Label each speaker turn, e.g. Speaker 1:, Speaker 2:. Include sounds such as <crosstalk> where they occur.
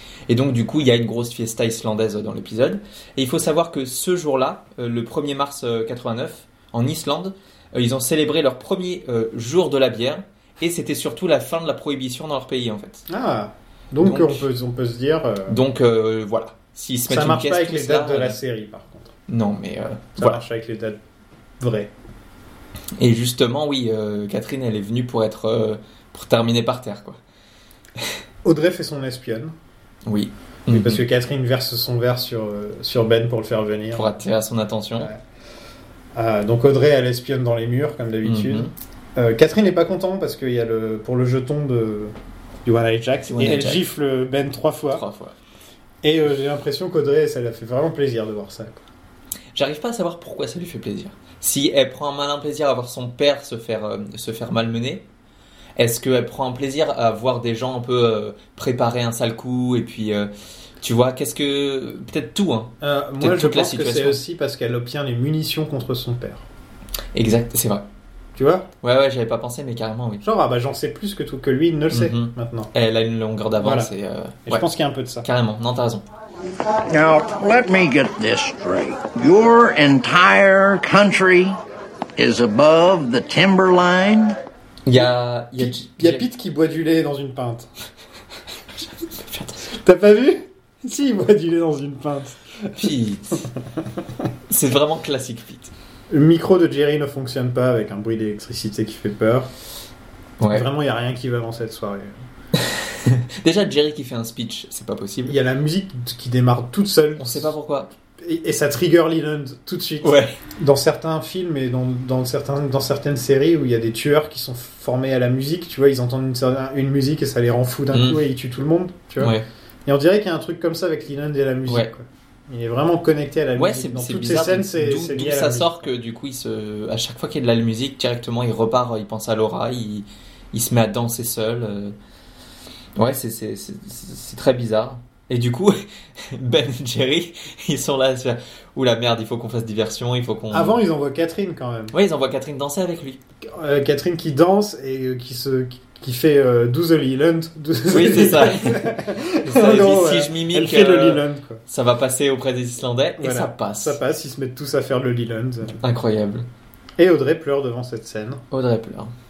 Speaker 1: Et donc, du coup, il y a une grosse fiesta islandaise euh, dans l'épisode. Et il faut savoir que ce jour-là, euh, le 1er mars euh, 89, en Islande, euh, ils ont célébré leur premier euh, jour de la bière. Et c'était surtout la fin de la prohibition dans leur pays, en fait.
Speaker 2: Ah, donc,
Speaker 1: Donc-
Speaker 2: on, peut, on peut se dire. euh,
Speaker 1: Donc, euh, voilà. S'ils se mettent
Speaker 2: ça
Speaker 1: une
Speaker 2: marche
Speaker 1: caisse
Speaker 2: pas avec
Speaker 1: tout
Speaker 2: les
Speaker 1: ça,
Speaker 2: dates de
Speaker 1: euh,
Speaker 2: la série par contre.
Speaker 1: Non, mais euh,
Speaker 2: Ça
Speaker 1: voilà.
Speaker 2: marche avec les dates vraies.
Speaker 1: Et justement, oui, euh, Catherine, elle est venue pour être... euh, pour terminer par terre, quoi.
Speaker 2: Audrey fait son espionne.
Speaker 1: Oui.
Speaker 2: Oui,
Speaker 1: Mhm.
Speaker 2: parce que Catherine verse son verre sur, euh, sur Ben pour le faire venir.
Speaker 1: Pour attirer son attention.
Speaker 2: Ouais. Ah, donc Audrey, elle espionne dans les murs, comme d'habitude.
Speaker 1: Mhm.
Speaker 2: Euh, Catherine n'est pas contente parce qu'il y a le, pour le jeton de, du One Eye Jack.
Speaker 1: Du One
Speaker 2: et
Speaker 1: Eye
Speaker 2: elle
Speaker 1: Jack.
Speaker 2: gifle Ben trois fois.
Speaker 1: Trois fois.
Speaker 2: Et euh, j'ai l'impression qu'Audrey, ça l'a fait vraiment plaisir de voir ça. quoi.
Speaker 1: J'arrive pas à savoir pourquoi ça lui fait plaisir. Si elle prend un malin plaisir à voir son père se faire, euh, se faire malmener, est-ce qu'elle prend un plaisir à voir des gens un peu euh, préparer un sale coup et puis, euh, tu vois, qu'est-ce que... Peut-être tout, hein.
Speaker 2: Euh, moi,
Speaker 1: Peut-être
Speaker 2: je
Speaker 1: toute la
Speaker 2: pense que c'est
Speaker 1: situation.
Speaker 2: aussi parce qu'elle obtient les munitions contre son père.
Speaker 1: Exact, c'est vrai.
Speaker 2: Tu vois
Speaker 1: Ouais, ouais, j'avais pas pensé, mais carrément, oui.
Speaker 2: Genre, ah bah j'en sais plus que tout que lui, il ne le sait
Speaker 1: Mhm.
Speaker 2: maintenant.
Speaker 1: Elle a une longueur d'avance et... euh,
Speaker 2: Et
Speaker 1: ouais,
Speaker 2: je pense qu'il y a un peu de ça.
Speaker 1: carrément. Non, t'as raison.
Speaker 3: Now, let me get this straight. Your entire country is above the timber line?
Speaker 1: Il y a... Il y a,
Speaker 2: Il y a Pete qui boit du lait dans une
Speaker 1: <laughs>
Speaker 2: pinte.
Speaker 1: Fais attention.
Speaker 2: T'as pas vu Si, il boit du lait dans une pinte.
Speaker 1: Pete.
Speaker 2: <laughs>
Speaker 1: c'est vraiment classique, Pete.
Speaker 2: Le micro de Jerry ne fonctionne pas avec un bruit d'électricité qui fait peur.
Speaker 1: Ouais.
Speaker 2: Vraiment, il n'y a rien qui va dans cette soirée.
Speaker 1: Déjà, Jerry qui fait un speech, c'est pas possible.
Speaker 2: Il y a la musique qui démarre toute seule.
Speaker 1: On sait pas pourquoi.
Speaker 2: Et, et ça trigger Leland tout de suite.
Speaker 1: Ouais.
Speaker 2: Dans certains films et dans, dans, certains, dans certaines séries où il y a des tueurs qui sont formés à la musique, tu vois, ils entendent une, cer- une musique et ça les rend fous d'un
Speaker 1: Mhm.
Speaker 2: coup et ils tuent tout le monde. Tu vois.
Speaker 1: Ouais,
Speaker 2: Et on dirait qu'il y a un truc comme ça avec Leland et la musique.
Speaker 1: Ouais.
Speaker 2: quoi. Il est vraiment connecté à la
Speaker 1: ouais
Speaker 2: musique.
Speaker 1: c'est
Speaker 2: Dans
Speaker 1: c'est
Speaker 2: toutes
Speaker 1: bizarre.
Speaker 2: ces scènes,
Speaker 1: d'où-
Speaker 2: c'est c'est
Speaker 1: d'où
Speaker 2: lié à la
Speaker 1: ça
Speaker 2: musique.
Speaker 1: sort que du coup, il se... à chaque fois qu'il y a de la musique, directement, il repart, il pense à Laura, il, il se met à danser seul. euh. Ouais, c'est- c'est c'est- c'est- c'est très bizarre. Et du coup, <laughs> Ben et Jerry, <laughs> ils sont là à se faire Ouh la merde, il faut qu'on fasse diversion, il faut qu'on.
Speaker 2: Avant, ils envoient Catherine quand même.
Speaker 1: Ouais, ils envoient Catherine danser
Speaker 2: <laughs>
Speaker 1: avec lui.
Speaker 2: Euh, Catherine qui danse et euh, qui se qui- qui fait euh, Do the Leland. <laughs> Do the
Speaker 1: Oui, c'est ça.
Speaker 2: Leland. <laughs>
Speaker 1: C'est ça,
Speaker 2: En gros,
Speaker 1: si
Speaker 2: Oh ouais.
Speaker 1: je mimique,
Speaker 2: Elle fait le
Speaker 1: euh, Ah,
Speaker 2: Leland. Quoi.
Speaker 1: ça va passer auprès des Islandais et
Speaker 2: Voilà.
Speaker 1: ça passe.
Speaker 2: Ça passe, ils se mettent tous à faire le Leland.
Speaker 1: Incroyable.
Speaker 2: Et Audrey pleure devant cette scène.
Speaker 1: Audrey pleure.